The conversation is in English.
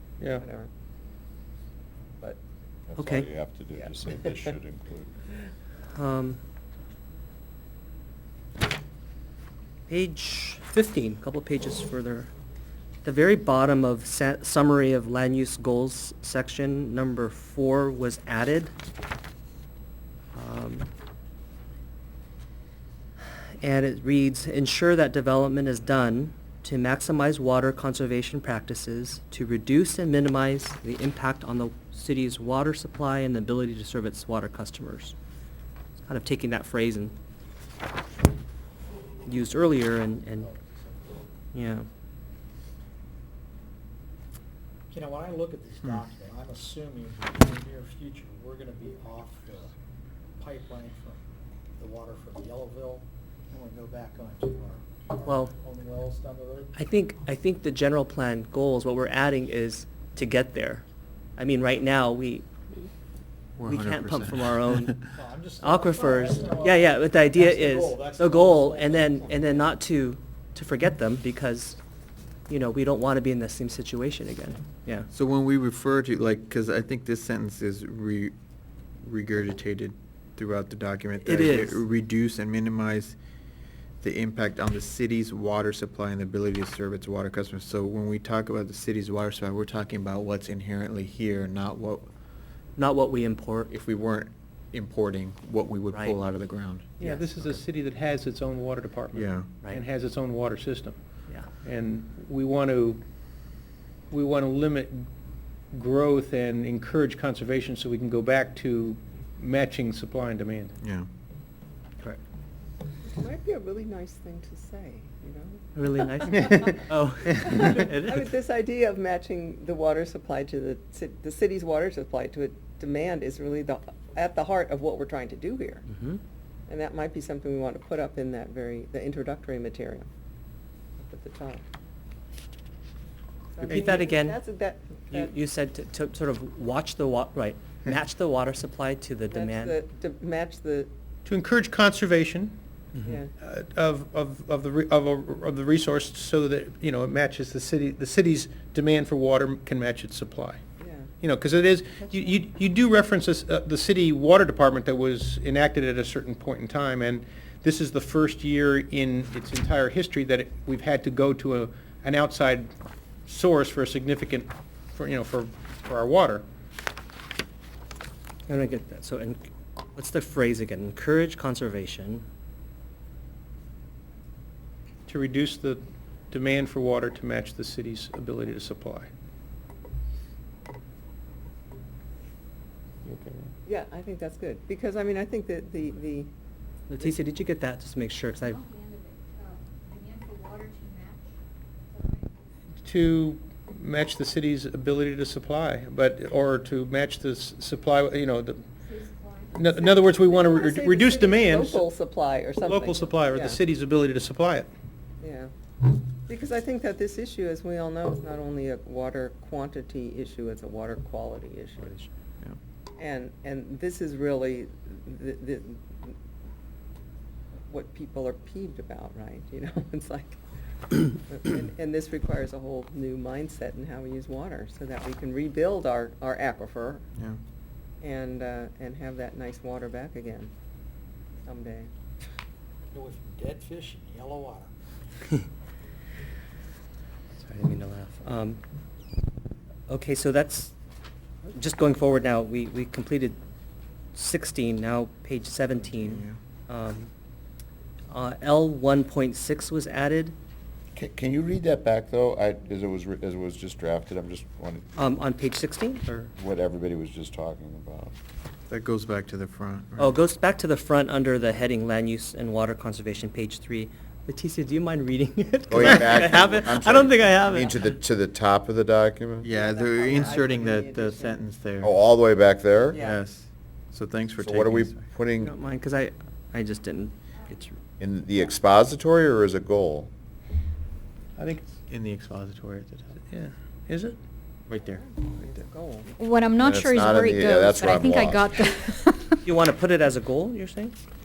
yeah. whatever. But, That's all Okay. you have to do, Yeah. just say this should include. Um, Page fifteen, a couple of pages further, the very bottom of sa- summary of land use goals section, number four was added. Um, And it reads, ensure that development is done to maximize water conservation practices, to reduce and minimize the impact on the city's water supply and the ability to serve its water customers kind of taking that phrase and used earlier and, and, yeah. You know, when I look at this Hmm. document, I'm assuming that in the near future, we're gonna be off the pipeline from the water from Yellowville, and we go back onto our, our Well- own wells down the road. I think, I think the general plan goals, what we're adding is to get there. I mean, right now, we, we can't pump from our own No, I'm just- aquifers. Yeah, yeah, but the idea That's the is, goal, that's the the goal, goal. and then, and then not to, to forget them because, you know, we don't want to be in the same situation again, yeah. So when we refer to, like, because I think this sentence is re- regurgitated throughout the document. It that is. Reduce and minimize the impact on the city's water supply and the ability to serve its water customers. So when we talk about the city's water supply, we're talking about what's inherently here, not what, Not what we import. if we weren't importing, what we would Right. pull out of the ground. Yeah. Yeah. Yeah, this is a city that has its own water department. Yeah. Right. And has its own water system. Yeah. And we want to, we want to limit growth and encourage conservation so we can go back to matching supply and demand. Yeah. Correct. it might be a really nice thing to say, you know? Really nice. Oh. Oh. It I mean, is. this idea of matching the water supply to the, ci- the city's water supply to a demand is really the, at the heart of what we're trying to do here. Mhm. And that might be something we want to put up in that very, the introductory material up at the top. Repeat that again. That's, that. You, that- you said to, to sort of watch the wa, right, match the water supply to the that's demand. the- To match the, To encourage conservation Mhm. yeah. uh, of, of, of the, re- of, a- of the resource so that, you know, it matches the city, the city's demand for water can match its supply. Yeah. You know, because it is, you, you, you do reference this, uh, the city water department that was enacted at a certain point in time, and this is the first year in its entire history that it- we've had to go to a, an outside source for a significant, for, you know, for, for our water. I don't get that. So, en- what's the phrase again? Encourage conservation. To reduce the demand for water to match the city's ability to supply. You okay with Yeah, I think that's good, because, I mean, I think that the, the, Leticia, did you get that? Just to make sure, because Oh, I, the end of it. Uh, Demand for water to match. Is that right? To match the city's ability to supply, but, or to match the s- supply, you know, the, City supply. in in other words, we want to I wanna say the reduce city's demand. Local supply or something. local supplier, or Yeah, the city's ability to supply it. Yeah, because I think that this issue, as we all know, is not only a water quantity issue, it's a water quality issue. Yeah. And, and this is really the, the, what people are peeved about, right? You know, it's like, and, and this requires a whole new mindset in how we use water, so that we can rebuild our, our aquifer Yeah. and, uh, and have that nice water back again someday. Go with dead fish and yellow water. sorry, I didn't mean to laugh. Um, okay, so that's just going forward now. We we completed sixteen. Now page seventeen. Um, uh, L one point six was added. Can, can you read that back, though? I, as it was, re- as it was just drafted, I'm just wondering Um, on page sixteen, or? what everybody was just talking about. That goes back to the front. right? Oh, it goes back to the front under the heading Land Use and Water Conservation, page three. Leticia, do you mind reading it? 'Cause Oh, I yeah, don't think back- I have it. I'm I don't sorry. think I have You mean it. to the, to the top of the document? Yeah, That's all they're right. inserting I the, put the it in. sentence there. Oh, all the way back there? Yeah. Yes. So thanks for So taking. what are we us- I putting Don't mind, because I, I just didn't get to. in the expository or as a goal? I think, In the expository at the top. yeah, is it? Right there. It's a goal. What I'm not That's sure is not in where the- it yeah, that's goes, but where I I'm think I lost. got the. You want to put it as a goal, you're saying?